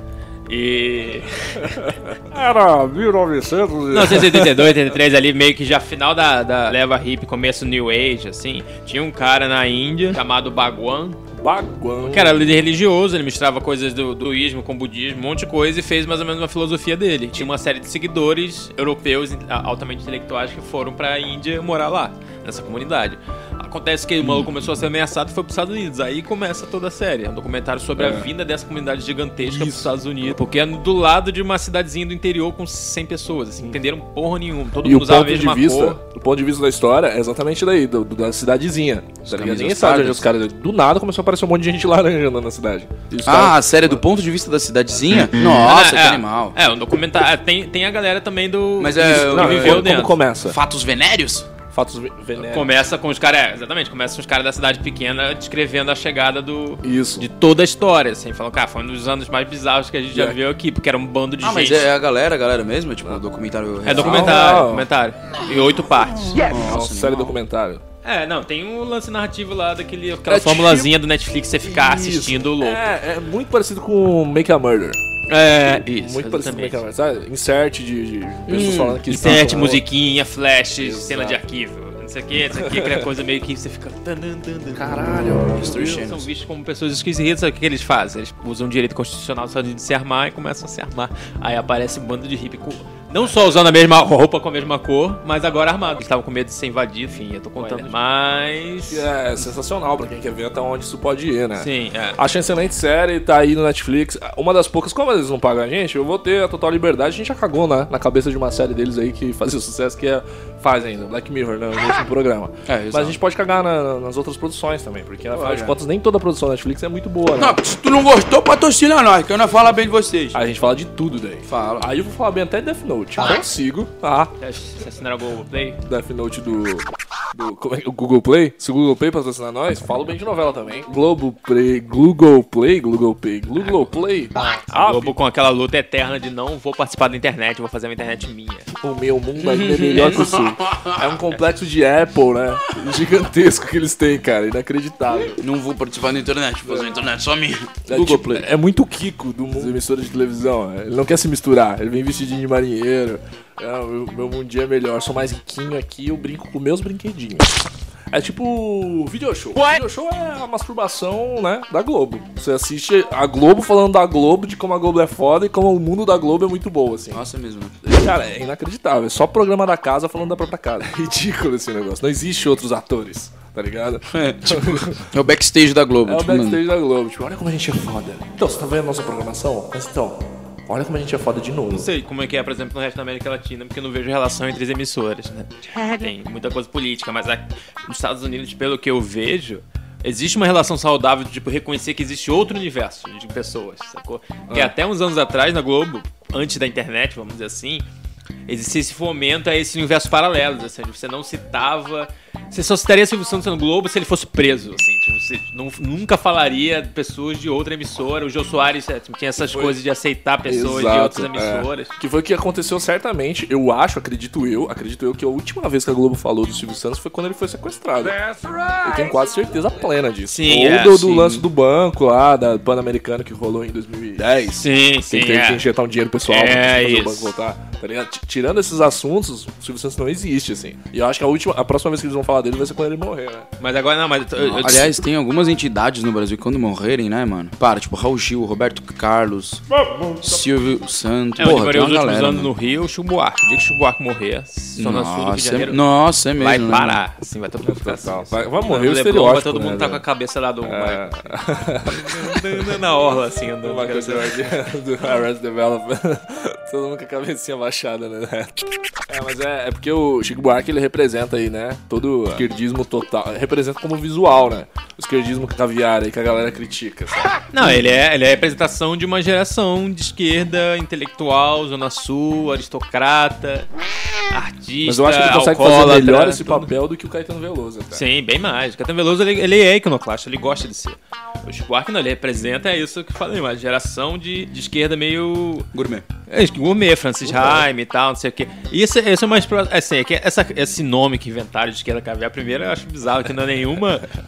E. Era 1900 e... Não, 1982, 83 ali, meio que já final da, da leva hip, começo new age, assim. Tinha um cara na Índia chamado Bhagwan. Baguão. Cara, ele é religioso, ele misturava coisas do, do ismo com budismo, um monte de coisa, e fez mais ou menos uma filosofia dele. Tinha uma série de seguidores europeus in- a- altamente intelectuais que foram pra Índia morar lá, nessa comunidade. Acontece que o maluco começou a ser ameaçado e foi pros Estados Unidos. Aí começa toda a série. É um documentário sobre a vinda dessa comunidade gigantesca pros Estados Unidos. Porque é do lado de uma cidadezinha do interior com 100 pessoas. Assim, entenderam porra nenhuma. Todo E o mundo usava a ponto de mesma vista, cor. o ponto de vista da história é exatamente daí, do- do- da cidadezinha. Tá ligado? camisas Ninguém sabe onde pardas. os caras. Do nada começou a aparecer um monte de gente laranja andando na cidade. E os Ah, a série é do ponto de vista da cidadezinha? Nossa, que animal. É, um documentário. Tem, tem a galera também do. Mas é, que eu- Não, viveu como, dentro. como começa? É. Fatos venéreos? Fatos ve- venéreos. Começa com os caras, é, exatamente, começa com os caras da cidade pequena descrevendo a chegada do. Isso. De toda a história, assim, falando, cara, foi um dos anos mais bizarros que a gente já É. viu aqui, porque era um bando de Ah, mas gente. é a galera, a galera mesmo? Tipo, documentário. É real? documentário, Não. documentário. E oito partes. Nossa, Nossa, série animal. documentário. É, não, tem um lance narrativo lá daquele, aquela É tipo- formulazinha do Netflix você ficar assistindo louco. É, é muito parecido com Make a Murder. É, isso. muito parecido com Make a exatamente. Hum, Murder, sabe? Insert de, de pessoas falando que Insert, estão- musiquinha, flash, Exato. cena de arquivo, não sei o que, não sei o que, aquela coisa meio que você fica. Caralho, History Eles são Channel. vistos como pessoas esquisitas, sabe o que eles fazem? Eles usam o direito constitucional dos Estados Unidos de se armar e começam a se armar. Aí aparece um bando de hippie com. Não só usando a mesma roupa com a mesma cor, mas agora armado. Eles estavam com medo de ser invadido, enfim, eu tô contando. Mas. Que é sensacional pra quem quer ver até onde isso pode ir, né? Sim, é. Achei excelente série, tá aí no Netflix. Uma das poucas, como eles não pagam a gente, eu vou ter a total liberdade. A gente já cagou né, na cabeça de uma série deles aí que fazia sucesso, que é, faz ainda, Black Mirror, né, no último programa. É, Mas a exato. gente pode cagar na- nas outras produções também, porque afinal de é. contas nem toda produção da Netflix é muito boa, né? Não, se tu não gostou, patrocina nós, que eu não falo bem de vocês. A gente fala de tudo daí. Fala. Aí eu vou falar bem até de Death Note. Consigo. Ah, Você assinaram a Globoplay? Death Note do. do- como é que- o Google Play? Se o Google Play patrocinar nós, falo bem de novela também. Globo Play, Google Play, Google Play, Google Play. A Ah, Globo com aquela luta eterna de não vou participar da internet, vou fazer uma internet minha. O meu mundo ainda é melhor que o seu. É um complexo de Apple, né? Gigantesco que eles têm, cara. Inacreditável. Não vou participar da internet, vou fazer a internet só minha. É, Google tipo- Play. é muito Kiko do mundo das emissoras de televisão. né? Ele não quer se misturar. Ele vem vestidinho de marinheiro. É, o meu, meu mundinho é melhor. Sou mais riquinho aqui. Eu brinco com meus brinquedinhos. É tipo video show. Video show é a masturbação, né, da Globo. Você assiste a Globo falando da Globo, de como a Globo é foda e como o mundo da Globo é muito bom, assim. Nossa, é mesmo. Cara, é inacreditável. É só programa da casa falando da própria casa. É ridículo esse negócio. Não existe outros atores, tá ligado? É, tipo, é o backstage da Globo. É o tipo, mano. backstage da Globo. Tipo, olha como a gente é foda. Então, você tá vendo a nossa programação? Mas então, olha como a gente é foda de novo. Não sei como é que é, por exemplo, no resto da América Latina, porque eu não vejo relação entre as emissoras, né? Tem muita coisa política, mas aqui, nos Estados Unidos, pelo que eu vejo, existe uma relação saudável de tipo, reconhecer que existe outro universo de pessoas, sacou? Porque até uns anos atrás, na Globo, antes da internet, vamos dizer assim, existia esse fomento a esse universo paralelo, assim, onde você não citava. Você só citaria Silvio Santos no Globo se ele fosse preso, assim, tipo, você não- nunca falaria de pessoas de outra emissora. O Jô Soares é, tipo, tinha essas coisas de aceitar pessoas de outras é. emissoras. Que foi o que aconteceu certamente, eu acho, acredito eu, acredito eu que a última vez que a Globo falou do Silvio Santos foi quando ele foi sequestrado. Eu tenho quase certeza plena disso. Sim, Ou é, do, do sim. lance do banco lá, da Pan-Americana que rolou em É 2010. Sim, Tem sim. que, tem que é. injetar um dinheiro pessoal É, pra fazer o banco isso. voltar. Tá ligado? T- Tirando esses assuntos, o Silvio Santos não existe, assim. E eu acho que a última, a próxima vez que eles vão falar dele vai ser quando ele morrer, né? Mas agora não, mas. eu- eu- eu- Aliás, tem algumas entidades no Brasil que quando morrerem, né, mano? Para, tipo, Raul Gil, Roberto Carlos, Silvio Santos. é, eu Porra, morei tem os uma últimos galera. né? anos mano. no Rio, o Chumbuarque. O dia que o Chumbuarque morrer, Zona Sul do Rio de Nossa, é, Janeiro. nossa, é mesmo. Vai né, mano? parar. Assim, vai todo mundo ficar assim. Total. Vai, vai morrer No o Leblon, estereótipo, vai todo mundo né, tá com a velho? cabeça lá do. É. Na orla, assim, andando. Uma coisa de- do Arrest Development. Todo mundo com a cabecinha baixada, né? É, mas é, é porque o Chico Buarque, ele representa aí, né? Todo o esquerdismo total. Representa como visual, né? O esquerdismo caviar aí que a galera critica, sabe? Não, ele é, ele é a representação de uma geração de esquerda, intelectual, Zona Sul, aristocrata, artista. Mas eu acho que ele consegue fazer é alcoólatra, melhor esse tudo. papel do que o Caetano Veloso, até. Sim, bem mais. O Caetano Veloso, ele, ele é iconoclasta, ele gosta de ser. O Spark, não, ele representa isso que eu falei, uma geração de, de esquerda meio... Gourmet. É, gourmet, Francis Raime e tal, não sei o quê. E isso, isso é mais... pro- Assim, é que essa, esse nome que inventaram de esquerda caviar, primeiro, eu acho bizarro, que não é nenhuma